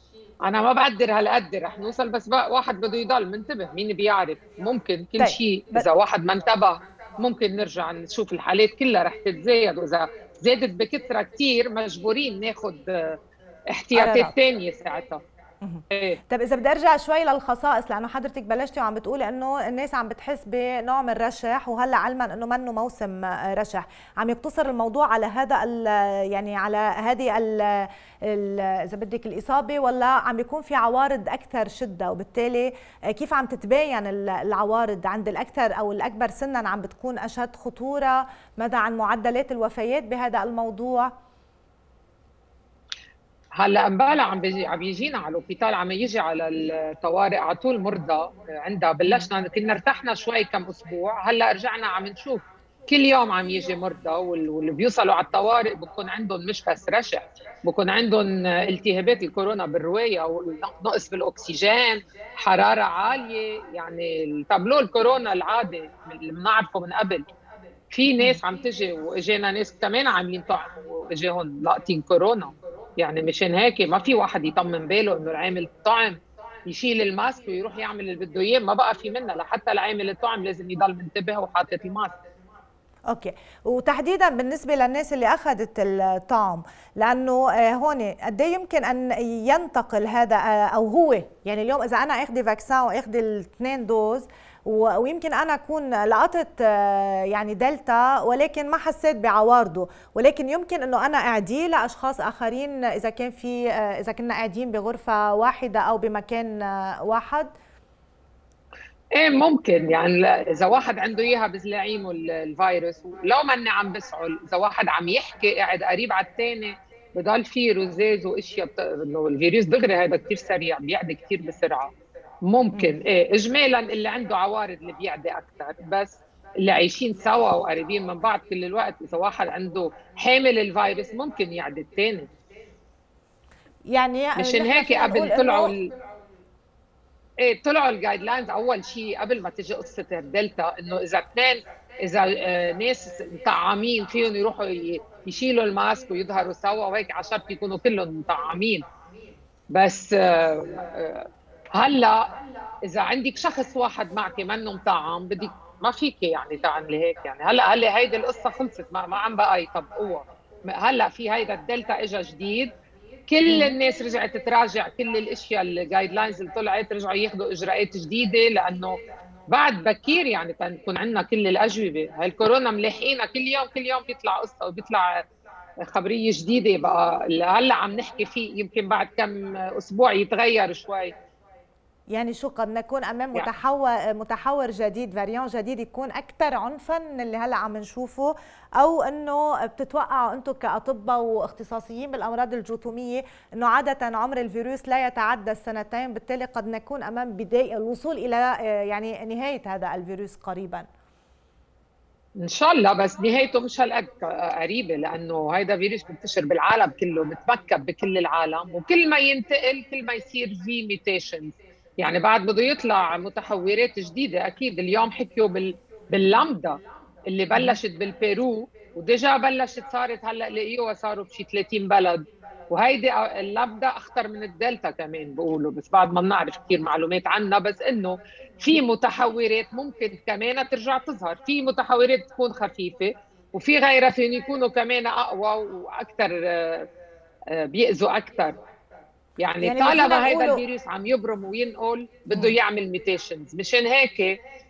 أنا ما بقدر هالقد رح نوصل بس بقى واحد بده يضل منتبه مين بيعرف ممكن كل طيب. شيء إذا واحد ما انتبه ممكن نرجع نشوف الحالات كلها رح تتزايد وإذا زادت بكثرة كثير مجبورين ناخذ احتياطات ثانية ساعتها إيه؟ طيب إذا بدي أرجع شوي للخصائص لأنه حضرتك بلشتي وعم بتقولي إنه الناس عم بتحس بنوع من الرشح وهلأ علما إنه منه موسم رشح. عم يقتصر الموضوع على هذا يعني على هذه إذا بدك الإصابة ولا عم يكون في عوارض أكثر شدة؟ وبالتالي كيف عم تتباين العوارض؟ عند الأكثر أو الأكبر سنا عم بتكون أشد خطورة؟ ماذا عن معدلات الوفيات بهذا الموضوع؟ هلا امبارح عم بيجي عم يجينا على الأوبيتال عم يجي على الطوارئ على طول مرضى عندها بلشنا كنا ارتحنا شوي كم أسبوع هلا رجعنا عم نشوف. كل يوم عم يجي مرضى واللي بيوصلوا على الطوارئ بكون عندهم مش بس رشح بكون عندهم التهابات الكورونا بالرواية ونقص بالأكسجين حرارة عالية. يعني التابلو الكورونا العادي اللي بنعرفه من قبل في ناس عم تجي وإجينا ناس كمان عاملين طعم واجاهم لاقطين كورونا. يعني مشان هيك ما في واحد يطمن باله إنه العامل الطعم يشيل الماسك ويروح يعمل اللي بده إياه ما بقى في منها لحتى العامل الطعم لازم يضل منتبه وحاطط الماسك. أوكي. وتحديدا بالنسبة للناس اللي أخذت الطعم لأنه آه، هون قد إيه يمكن أن ينتقل هذا آه، أو هو يعني اليوم إذا أنا اخذ فاكسان واخذ الاثنين دوز ويمكن أنا أكون لقطت آه، يعني دلتا ولكن ما حسيت بعوارضه. ولكن يمكن إنه أنا أعديه لأشخاص آخرين إذا كان في آه، إذا كنا قاعدين بغرفة واحدة أو بمكان آه، واحد. إيه ممكن. يعني إذا واحد عنده إياها بزلاعيمه الفيروس لو ماني عم بسعل إذا واحد عم يحكي قاعد قريب على الثاني بضل في رزاز وإشياء إنه الفيروس دغري هذا كثير سريع بيعدي كثير بسرعة. ممكن. إيه اجمالا اللي عنده عوارض اللي بيعدي أكثر. بس اللي عايشين سوا وقريبين من بعض كل الوقت إذا واحد عنده حامل الفيروس ممكن يعدي الثاني يعني مشان هيك قبل طلعوا ال... إيه طلعوا الجايد لاينز أول شيء قبل ما تجي قصة الدلتا إنه إذا اثنين إذا آه، ناس مطعمين فيهم يروحوا يشيلوا الماسك ويظهروا سوا وهيك على شرط يكونوا كلهم مطعمين. بس آه، آه، هلا إذا عندك شخص واحد معك منه مطعم بدك ما فيك يعني تعملي هيك يعني. هلا هلا هيدي القصة خلصت ما, ما عم بقى. يطبقوها هلا في هيدا الدلتا اجى جديد. كل الناس رجعت تراجع كل الأشياء الجايد لاينز اللي طلعت رجعوا ياخذوا إجراءات جديدة لأنه بعد بكير يعني تكون عندنا كل الأجوبة. هاي الكورونا ملاحقينا كل يوم كل يوم بيطلع قصة وبيطلع خبرية جديدة بقى. هلا عم نحكي فيه يمكن بعد كم أسبوع يتغير شوي. يعني شو قد نكون أمام متحور متحور جديد فاريون جديد يكون أكثر عنفا من اللي هلأ عم نشوفه أو إنه بتتوقعوا أنتم كأطباء واختصاصيين بالأمراض الجرثوميه إنه عادة عمر الفيروس لا يتعدى السنتين بالتالي قد نكون أمام بداية الوصول إلى يعني نهاية هذا الفيروس قريبا. إن شاء الله بس نهايته مش هالقد قريبة لأنه هيدا فيروس منتشر بالعالم كله متمكب بكل العالم وكل ما ينتقل كل ما يصير في ميتيشنز يعني بعد بده يطلع متحورات جديدة أكيد اليوم حكيوا بال باللامدا اللي بلشت بالبيرو وديجا بلشت صارت هلأ لقيوها صاروا بشي 30 بلد. وهيدي اللامدا أخطر من الدلتا كمان بقولوا بس بعد ما بنعرف كثير معلومات عنها بس إنه في متحورات ممكن كمان ترجع تظهر. في متحورات تكون خفيفة وفي غيرها فين يكونوا كمان أقوى وأكثر آه، آه، بيأذوا أكثر يعني, يعني طالما هذا الفيروس عم يبرم وينقل بده يعمل ميتيشنز مشان هيك